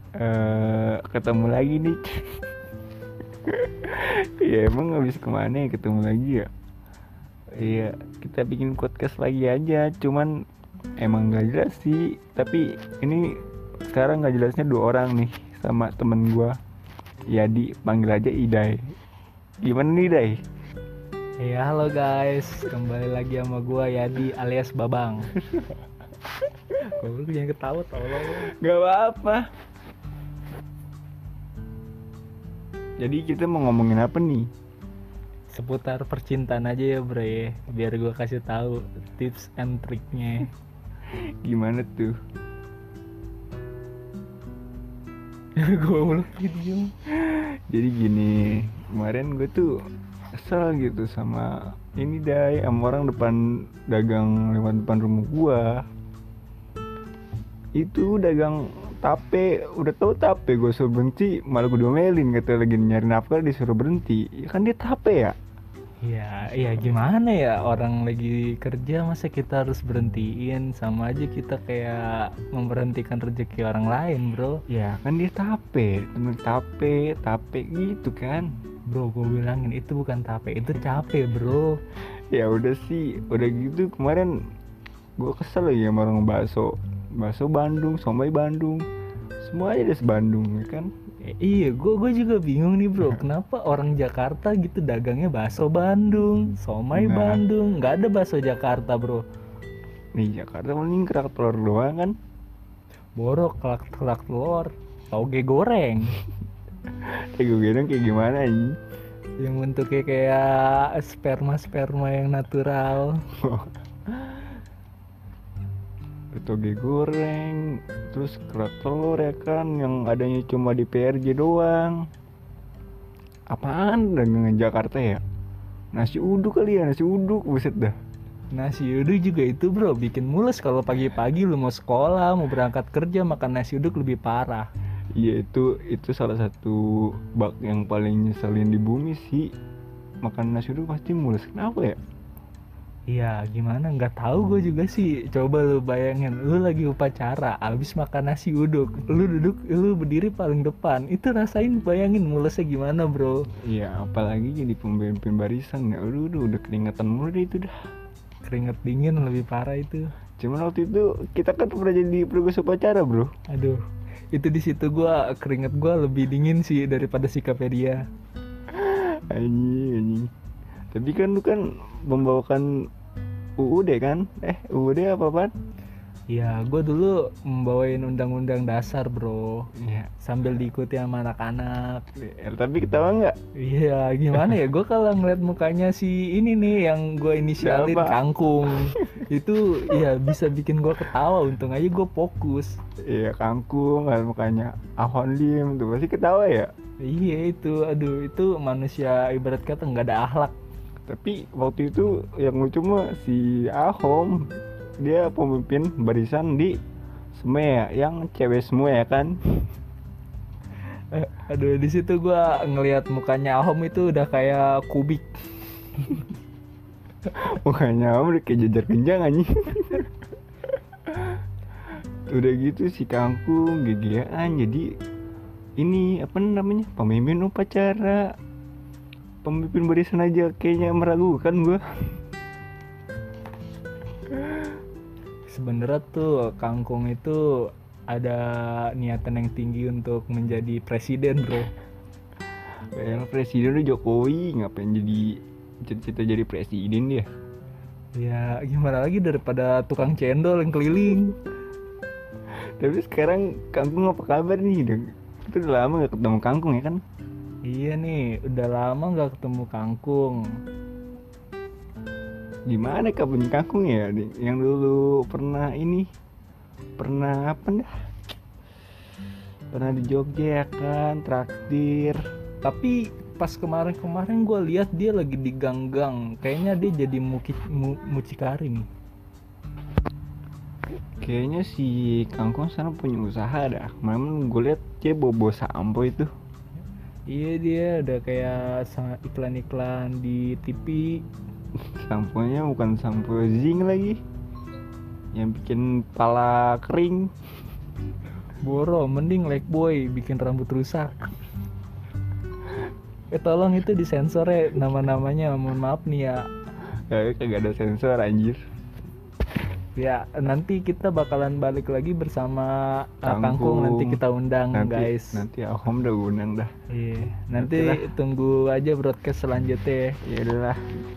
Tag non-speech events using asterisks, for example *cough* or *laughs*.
eh ketemu lagi nih. *laughs* ya emang habis ke mana ya ketemu lagi ya? Iya, kita bikin podcast lagi aja. Cuman emang gak jelas sih. Tapi ini sekarang gak jelasnya dua orang nih sama temen gua. Yadi panggil aja Idai. Gimana nih Idai? Ya halo guys, kembali lagi sama gua Yadi alias Babang. *laughs* Goblok jangan ketawa tolong. Gak apa-apa. Jadi kita mau ngomongin apa nih? Seputar percintaan aja ya bre, biar gua kasih tahu tips and triknya. *laughs* Gimana tuh? *laughs* Goblok gitu. Jadi gini, kemarin gue tuh kesel gitu sama ini dai sama orang depan dagang lewat depan rumah gua. Itu dagang tape, udah tau tape gue suruh berhenti, malah gue domelin kata lagi nyari nafkah disuruh berhenti. Ya kan dia tape ya. Ya, ya gimana ya orang lagi kerja masa kita harus berhentiin sama aja kita kayak memberhentikan rezeki orang lain bro. Ya kan dia tape, temen tape, tape gitu kan. Bro, gue bilangin itu bukan tape, itu capek bro. Ya udah sih, udah gitu kemarin gue kesel lagi sama orang bakso bakso Bandung, somai Bandung, semuanya ada Bandung ya kan. Eh, iya, gue gue juga bingung nih bro, *laughs* kenapa orang Jakarta gitu dagangnya bakso Bandung, somai Nah. Bandung, nggak ada bakso Jakarta bro. Nih Jakarta mending kerak telur doang kan. Borok kelak kelak telur, toge goreng, *laughs* gue bilang kayak gimana ini? yang bentuknya kayak sperma sperma yang natural. *laughs* Toge goreng, terus kerak telur ya kan yang adanya cuma di PRJ doang. Apaan dagangan Jakarta ya? Nasi uduk kali ya, nasi uduk, buset dah. Nasi uduk juga itu bro, bikin mules kalau pagi-pagi lu mau sekolah, mau berangkat kerja makan nasi uduk lebih parah. Iya itu itu salah satu bak yang paling nyeselin di bumi sih. Makan nasi uduk pasti mules. Kenapa ya? Iya, gimana? Nggak tahu gue juga sih. Coba lu bayangin, lu lagi upacara, abis makan nasi uduk, lu duduk, lu berdiri paling depan. Itu rasain, bayangin mulesnya gimana, bro? Iya, apalagi jadi pemimpin barisan ya. Aduh, udah, udah keringetan mulu deh itu dah. Keringet dingin lebih parah itu. Cuman waktu itu kita kan pernah jadi petugas upacara, Bro. Aduh, itu di situ gua keringet gua lebih dingin sih daripada sikapnya dia. Tapi kan lu kan membawakan UUD kan? Eh, UUD apa apaan? Ya, gue dulu membawain undang-undang dasar, bro. Iya. Sambil diikuti sama anak-anak. Eh, Tapi ketawa nggak? Iya, gimana ya? Gue kalau ngeliat mukanya si ini nih yang gue inisialin Siapa? kangkung, *laughs* itu ya bisa bikin gue ketawa. Untung aja gue fokus. Iya, kangkung, ada mukanya Ahon Lim tuh pasti ketawa ya. Iya itu, aduh itu manusia ibarat kata nggak ada akhlak. Tapi waktu itu yang lucu mah si Ahom dia pemimpin barisan di Semea yang cewek semua ya kan. Eh, Aduh di situ gue ngelihat mukanya Ahom itu udah kayak kubik. *laughs* Mukanya Ahom udah kayak jajar kenjang anjing. Udah gitu si kangkung gegean jadi ini apa namanya pemimpin upacara pemimpin barisan aja kayaknya meragukan gua Sebenarnya tuh kangkung itu ada niatan yang tinggi untuk menjadi presiden bro. Kayak presiden udah Jokowi ngapain jadi cita-cita jadi presiden dia Ya gimana lagi daripada tukang cendol yang keliling. Tapi sekarang kangkung apa kabar nih? Itu udah lama gak ketemu kangkung ya kan? Iya nih, udah lama nggak ketemu kangkung. Gimana kabarnya kangkung ya? Yang dulu pernah ini Pernah apa dah? Pernah di Jogja ya kan, traktir Tapi pas kemarin-kemarin gue lihat dia lagi di gang-gang. Kayaknya dia jadi muki, mu, mucikari nih. Kayaknya si kangkung sana punya usaha dah Kemarin gue liat dia bobo sampo itu Iya dia udah kayak iklan-iklan di TV. *laughs* Samponya bukan sampo zing lagi Yang bikin pala kering Boro, mending like boy bikin rambut rusak. Eh tolong itu disensor ya nama-namanya, mohon maaf nih ya. Kayak kagak ada sensor anjir. Ya nanti kita bakalan balik lagi bersama uh, Kangkung. Kangkung nanti kita undang Nanti guys. nanti Ahom udah undang dah. Iya, nanti Oke lah. tunggu aja broadcast selanjutnya. ya. Ya udahlah.